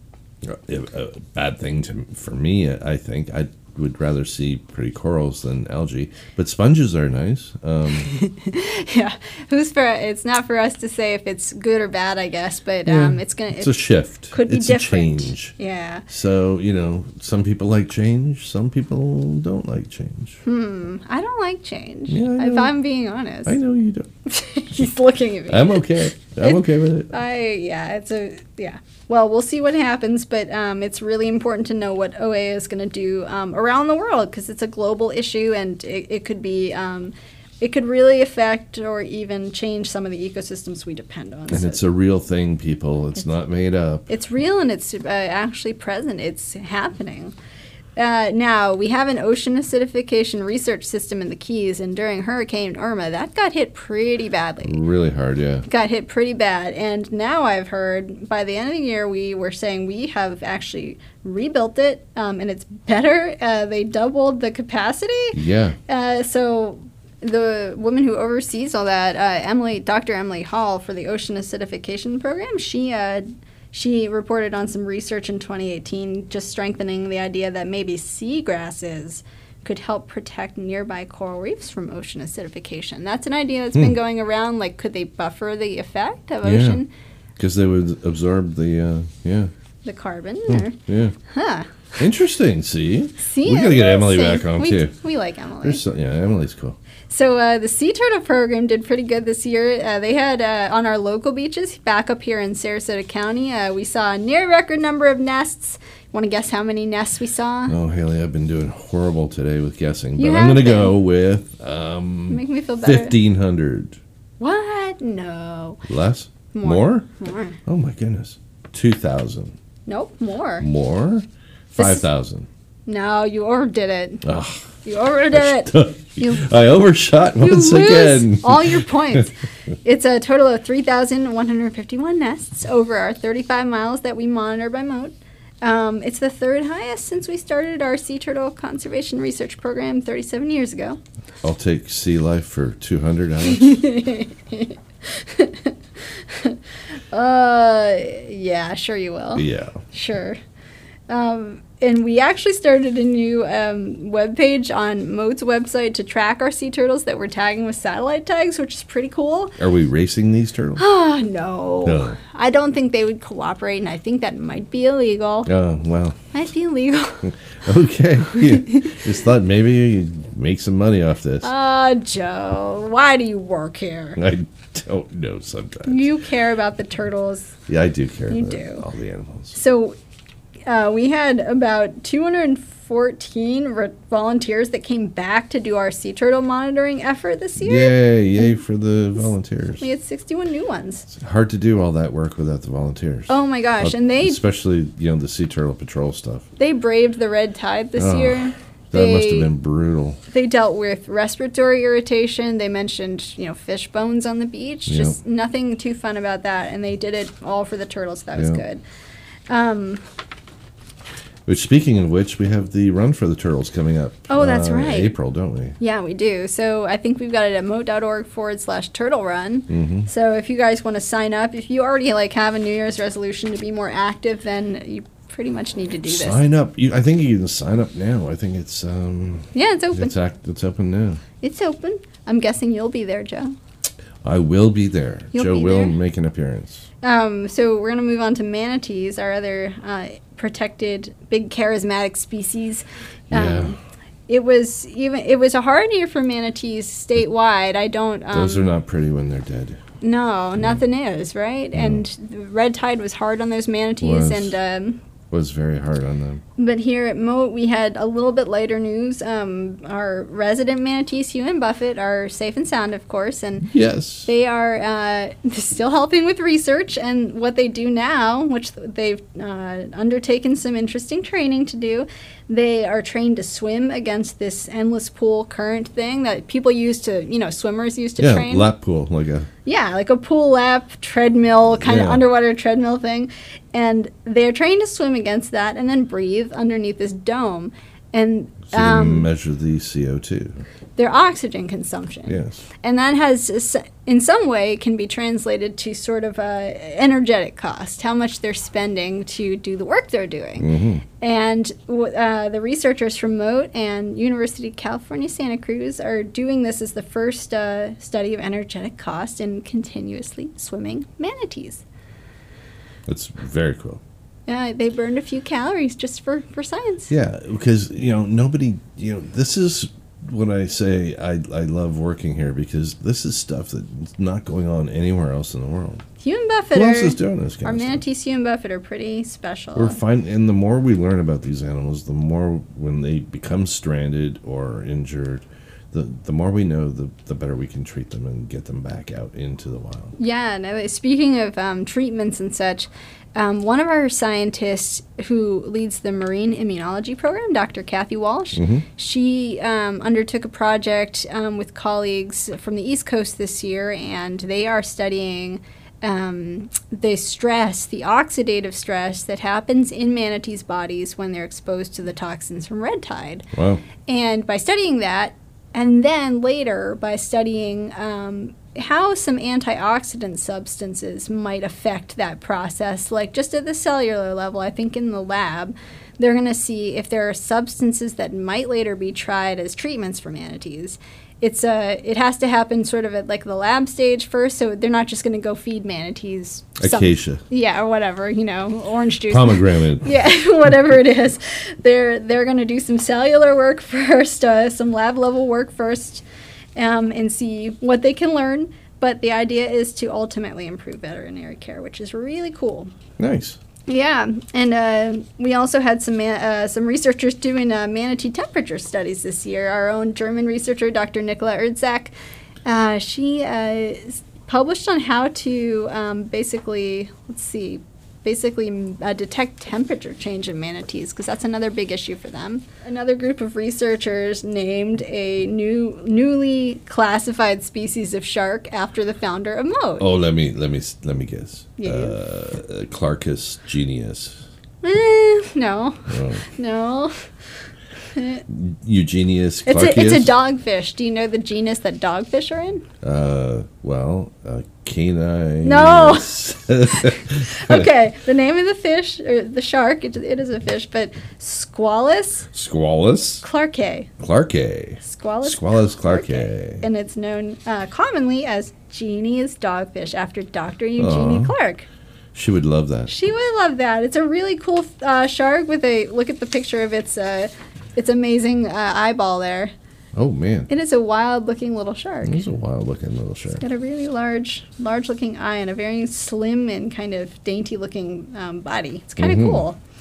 a, a bad thing to for me. I think I would rather see pretty corals than algae, but sponges are nice. Um, yeah. Who's for? It's not for us to say if it's good or bad, I guess. But Yeah. um, it's gonna. it's it a shift. could be it's different. a change. yeah. So you know, some people like change. Some people don't like change. Hmm. Mm, I don't like change. Yeah, I if know. I'm being honest, I know you don't. he's looking at me. I'm okay. I'm okay with it. I yeah, it's a yeah. Well, we'll see what happens, but um, it's really important to know what OA is going to do um, around the world because it's a global issue and it, it could be um, it could really affect or even change some of the ecosystems we depend on. And So it's a real thing, people. It's not made up. it's real and it's uh, actually present. It's happening. Uh, now, we have an ocean acidification research system in the Keys, and during Hurricane Irma, that got hit pretty badly. Really hard, yeah. Got hit pretty bad. And now I've heard by the end of the year, we were saying we have actually rebuilt it um, and it's better. Uh, they doubled the capacity. Yeah. Uh, so the woman who oversees all that, uh, Emily, Dr. Emily Hall for the Ocean Acidification Program, she uh, she reported on some research in 2018, just strengthening the idea that maybe seagrasses could help protect nearby coral reefs from ocean acidification. That's an idea that's been going around. Like, could they buffer the effect of Hmm. Yeah. ocean, Because they would absorb the, uh, yeah. the carbon? Hmm. Or, Yeah. huh. Interesting, see? See, we got to get it's Emily interesting. back on, we, too. We like Emily. There's some, yeah, Emily's cool. So uh, the sea turtle program did pretty good this year. Uh, they had uh, on our local beaches back up here in Sarasota County. Uh, we saw a near record number of nests. Want to guess how many nests we saw? Oh, Haley, I've been doing horrible today with guessing, but You I'm have going to go with um, Make me feel better. 1,500. What? No. Less? More. More? More. Oh, my goodness. 2,000. Nope. More. More? 5,000. No, you overdid it. Ugh. You overdid it. You- I overshot You once again. lose all your points. it's a total of 3,151 nests over our 35 miles that we monitor by moat. Um, it's the third highest since we started our sea turtle conservation research program 37 years ago. I'll take sea life for 200 hours. Uh, yeah, sure you will. yeah. Sure. Um, and we actually started a new um, webpage on Moat's website to track our sea turtles that we're tagging with satellite tags, which is pretty cool. Are we racing these turtles? Oh, no. No. I don't think they would cooperate, and I think that might be illegal. Oh, wow. Might be illegal. Okay. Just thought maybe you'd make some money off this. Uh, Joe, why do you work here? I don't know sometimes. You care about the turtles. Yeah, I do care You about do. all the animals. So, uh, we had about 214 re- volunteers that came back to do our sea turtle monitoring effort this year. Yay, yay for the volunteers. We had 61 new ones. It's hard to do all that work without the volunteers. Oh my gosh, Uh, and they especially, you know, the sea turtle patrol stuff. they braved the red tide this Oh. year. That must They- have been brutal. They dealt with respiratory irritation. They mentioned, you know, fish bones on the beach. Yep. Just nothing too fun about that. And they did it all for the turtles. That was Yep. good. Um, Which speaking of which, we have the run for the turtles coming up. Oh, that's uh, right. April, don't we? yeah, we do. So I think we've got it at moat.org forward slash turtle run. Mm-hmm. So if you guys want to sign up, if you already like have a New Year's resolution to be more active, then you pretty much need to do this. Sign up. You, I think you can sign up now. I think it's um Yeah, it's open. it's act, it's open now. It's open. I'm guessing you'll be there, Joe. I will be there. You'll Joe be will there? make an appearance. Um, so we're gonna move on to manatees, our other uh, protected, big charismatic species. Um, Yeah. It was even it was a hard year for manatees statewide. I don't. Um, Those are not pretty when they're dead. no, nothing is right. And the red tide was hard on those manatees, Was. and um, Was very hard on them. but here at Moat, we had a little bit lighter news. Um, our resident manatees, Hugh and Buffett, are safe and sound, of course, and Yes. They are uh, still helping with research, and what they do now, which they've uh, undertaken some interesting training to do, they are trained to swim against this endless pool current thing that people use to, you know, swimmers use to yeah, train. lap pool, like a Yeah, like a pool lap, treadmill, kind of Yeah. underwater treadmill thing. And they're trained to swim against that and then breathe underneath this dome. And so you um, measure the CO two. their oxygen consumption Yes. and that has a s- in some way can be translated to sort of a energetic cost how much they're spending to do the work they're doing Mm-hmm. and w- uh, the researchers from moat and university of california santa cruz are doing this as the first uh, study of energetic cost in continuously swimming manatees That's very cool. uh, they burned a few calories just for, for science Yeah, because you know nobody. You know this is when I say I, I love working here because this is stuff that's not going on anywhere else in the world. Hugh and Who Buffett else is are, doing this kind our of stuff? manatees, Hugh and Buffett, are pretty special. We're fine, and the more we learn about these animals, the more when they become stranded or injured, the the more we know, the the better we can treat them and get them back out into the wild. Yeah, no, speaking of um, treatments and such, um, one of our scientists who leads the marine immunology program, Dr. Kathy Walsh, Mm. Mm-hmm. she um, undertook a project um, with colleagues from the East Coast this year, and they are studying um, the stress, the oxidative stress that happens in manatees' bodies when they're exposed to the toxins from red tide. Wow, And by studying that, and then later by studying um, how some antioxidant substances might affect that process, like just at the cellular level, I think in the lab, they're going to see if there are substances that might later be tried as treatments for manatees. It's a, it has to happen sort of at like the lab stage first, so they're not just going to go feed manatees. some- acacia, yeah, or whatever, you know, orange juice. pomegranate. Yeah, whatever it is, they're they're gonna do some cellular work first, uh, some lab level work first, um, and see what they can learn. But the idea is to ultimately improve veterinary care, which is really cool. Nice. Yeah, and uh, we also had some man- uh, some researchers doing uh, manatee temperature studies this year. Our own German researcher, Dr. Nicola Erdzak, uh, she uh, s- published on how to um, basically let's see, basically mm, uh, detect temperature change in manatees because that's another big issue for them. Another group of researchers named a new newly classified species of shark after the founder of Moat. Oh, let me let me let me guess. Yeah. Uh, Clarkus genius, Eh, no, Oh. no. Eugenius It's a, Clarkius. it's a dogfish. Do you know the genus that dogfish are in? Uh, well, uh, canine. No. Okay, the name of the fish, or the shark, it, it is a fish, but Squalus Squalus clarke. Clarke. Squalus, Squalus clarke. And it's known uh, commonly as Jeannie's dogfish after Dr. Eugenie Aw. Clark. She would love that. She would love that. It's a really cool uh, shark with a look at the picture of its uh, its amazing uh, eyeball there. Oh man, It is a wild looking little shark. he's a wild looking little shark. Got a really large, large looking eye and a very slim and kind of dainty looking um, body. It's kind of cool.